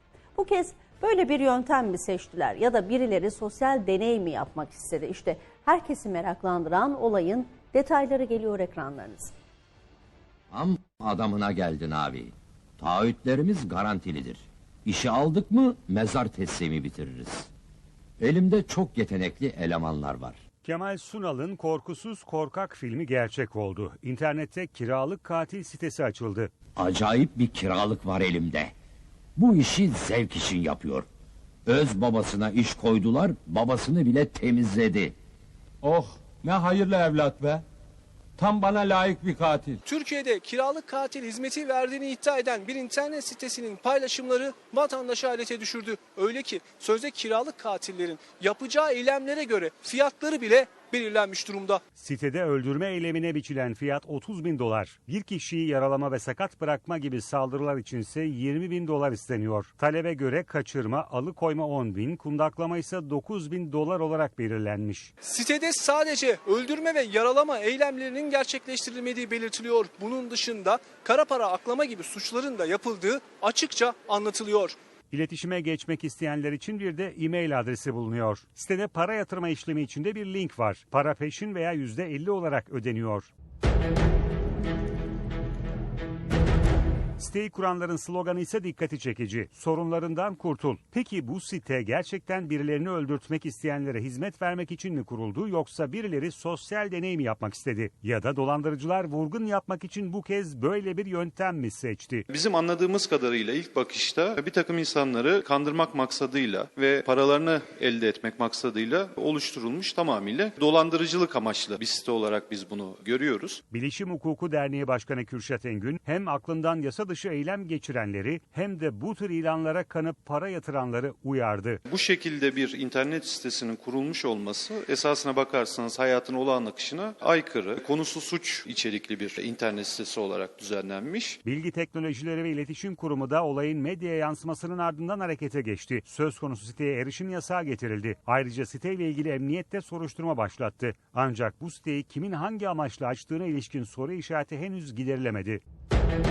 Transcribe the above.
Bu kez böyle bir yöntem mi seçtiler ya da birileri sosyal deney mi yapmak istedi? İşte herkesi meraklandıran olayın detayları geliyor ekranlarınıza. Tam adamına geldin abi. Taahhütlerimiz garantilidir. İşi aldık mı mezar teslimi bitiririz. Elimde çok yetenekli elemanlar var. Kemal Sunal'ın Korkusuz Korkak filmi gerçek oldu. İnternette kiralık katil sitesi açıldı. Acayip bir kiralık var elimde. Bu işi zevk için yapıyor. Öz babasına iş koydular, babasını bile temizledi. Oh ne hayırlı evlat be. Tam bana layık bir katil. Türkiye'de kiralık katil hizmeti verdiğini iddia eden bir internet sitesinin paylaşımları vatandaşı hayrete düşürdü. Öyle ki sözde kiralık katillerin yapacağı eylemlere göre fiyatları bile belirlenmiş durumda. Sitede öldürme eylemine biçilen fiyat 30 bin dolar. Bir kişiyi yaralama ve sakat bırakma gibi saldırılar içinse 20 bin dolar isteniyor. Talebe göre kaçırma, alıkoyma 10 bin, kundaklama ise 9 bin dolar olarak belirlenmiş. Sitede sadece öldürme ve yaralama eylemlerinin gerçekleştirilmediği belirtiliyor. Bunun dışında kara para aklama gibi suçların da yapıldığı açıkça anlatılıyor. İletişime geçmek isteyenler için bir de e-mail adresi bulunuyor. Sitede para yatırma işlemi için de bir link var. Para peşin veya %50 olarak ödeniyor. Siteyi kuranların sloganı ise dikkati çekici. Sorunlarından kurtul. Peki bu site gerçekten birilerini öldürtmek isteyenlere hizmet vermek için mi kuruldu yoksa birileri sosyal deney mi yapmak istedi? Ya da dolandırıcılar vurgun yapmak için bu kez böyle bir yöntem mi seçti? Bizim anladığımız kadarıyla ilk bakışta bir takım insanları kandırmak maksadıyla ve paralarını elde etmek maksadıyla oluşturulmuş tamamıyla dolandırıcılık amaçlı bir site olarak biz bunu görüyoruz. Bilişim Hukuku Derneği Başkanı Kürşat Engün hem aklından yasa dışı eylem geçirenleri hem de bu tür ilanlara kanıp para yatıranları uyardı. Bu şekilde bir internet sitesinin kurulmuş olması esasına bakarsanız hayatın olağan akışına aykırı, konusu suç içerikli bir internet sitesi olarak düzenlenmiş. Bilgi Teknolojileri ve İletişim Kurumu da olayın medyaya yansımasının ardından harekete geçti. Söz konusu siteye erişim yasağı getirildi. Ayrıca siteyle ilgili emniyette soruşturma başlattı. Ancak bu siteyi kimin hangi amaçla açtığına ilişkin soru işareti henüz giderilemedi.